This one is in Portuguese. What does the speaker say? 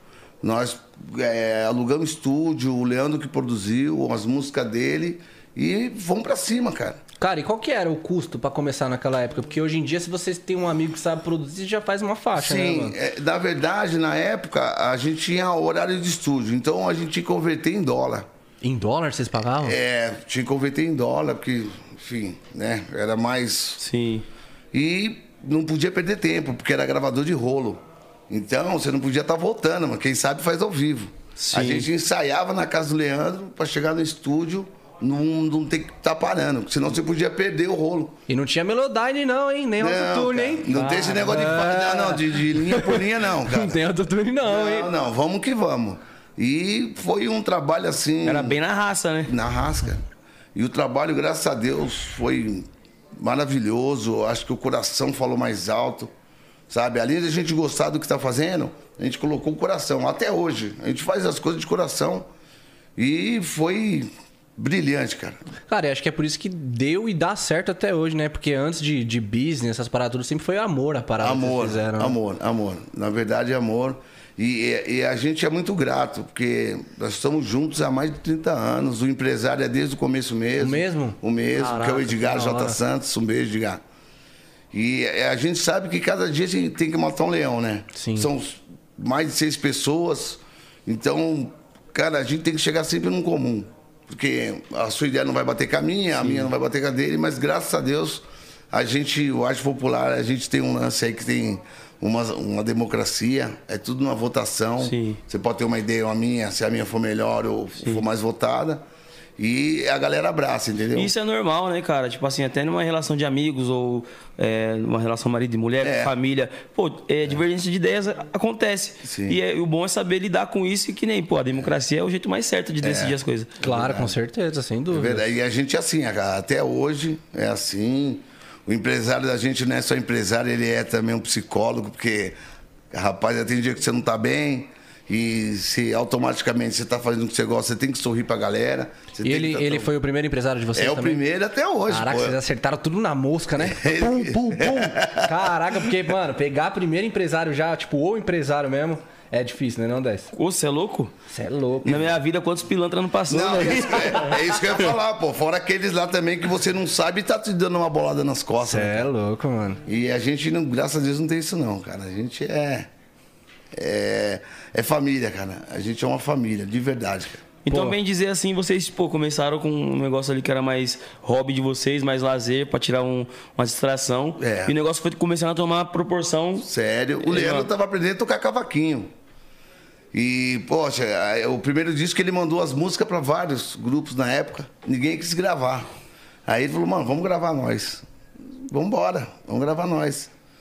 Nós é, alugamos estúdio, o Leandro que produziu, as músicas dele, e vamos pra cima, cara. Cara, e qual que era o custo pra começar naquela época? Porque hoje em dia, se você tem um amigo que sabe produzir, já faz uma faixa, né, Sim, mano? é, na verdade, na época, a gente tinha horário de estúdio, então a gente tinha que converter em dólar. Em dólar vocês pagavam? É, tinha que converter em dólar, porque, enfim, né, era mais Sim. E não podia perder tempo, porque era gravador de rolo. Então, você não podia estar voltando, mas quem sabe faz ao vivo. Sim. A gente ensaiava na casa do Leandro para chegar no estúdio, não, não ter que estar parando, porque senão você podia perder o rolo. E não tinha Melodyne, não, hein? Nem autotune, cara, hein? não tem esse negócio de, fa- não, não, de, de linha por linha, não, cara. Não tem autotune, não, Então, hein? Não, não, vamos que vamos. E foi um trabalho assim. Era bem na raça, né? na rasca. E o trabalho, graças a Deus, foi maravilhoso. Acho que o coração falou mais alto, sabe? Além da gente gostar do que está fazendo, a gente colocou o coração. Até hoje, a gente faz as coisas de coração. E foi brilhante, cara. Cara, eu acho que é por isso que deu e dá certo até hoje, né? Porque antes de, de business, essas paradas tudo, sempre foi amor a parada que Amor, vocês fizeram. né? amor, amor. Na verdade, é amor. E, e- e a gente é muito grato, porque nós estamos juntos há mais de 30 anos. O empresário é desde o começo mesmo. O mesmo? O mesmo, que é Caraca, o Edgar que da hora. J. Santos. Um beijo, Edgar. E é, a gente sabe que cada dia a gente tem que matar um leão, né? Sim. São mais de seis pessoas. Então, cara, a gente tem que chegar sempre num comum. Porque a sua ideia não vai bater com a minha, a minha não vai bater com a dele, mas graças a Deus, a gente, o Arte Popular, a gente tem um lance aí que tem uma, uma democracia, é tudo numa votação. Sim. Você pode ter uma ideia ou a minha, se a minha for melhor ou for mais votada. E a galera abraça, entendeu? Isso é normal, né, cara? Tipo assim, até numa relação de amigos ou é, numa relação marido e mulher, É. família. Pô, é, divergência de ideias a- acontece. Sim. E é- o bom é saber lidar com isso e que nem, pô, a democracia é o jeito mais certo de decidir as coisas. Claro, com certeza, sem É dúvida. verdade. E a gente é assim, cara. até hoje é assim. O empresário da gente não é só empresário, ele é também um psicólogo, porque, rapaz, tem dia que você não tá bem. E se automaticamente você tá fazendo o que você gosta, você tem que sorrir pra galera. você E tem ele, que tá ele tão- foi o primeiro empresário de vocês É o também? primeiro até hoje. Caraca, pô. vocês acertaram tudo na mosca, né? Pum, pum, pum. Caraca, porque, mano, pegar primeiro empresário já, tipo, ou empresário mesmo, é difícil, né? Não desce. Ô, você é louco? Você é louco. Na minha vida, quantos pilantras não passou, Não, né? é isso, é- é isso que eu ia falar, pô. Fora aqueles lá também que você não sabe e tá te dando uma bolada nas Você costas. né? é louco, mano. E a gente, não, graças a Deus, não tem isso não, cara. A gente é, é... É família, cara. A gente é uma família, de verdade, cara. Então, Pô. bem dizer assim, vocês pô, começaram com um negócio ali que era mais hobby de vocês, mais lazer, pra tirar um- uma distração. É. E o negócio foi começando a tomar proporção. Sério. O Ele- Leandro tava aprendendo a tocar cavaquinho. E, poxa, aí, o primeiro disco ele mandou as músicas pra vários grupos na época. Ninguém quis gravar. Aí ele falou, mano, vamos gravar nós. Vambora, vamos gravar nós.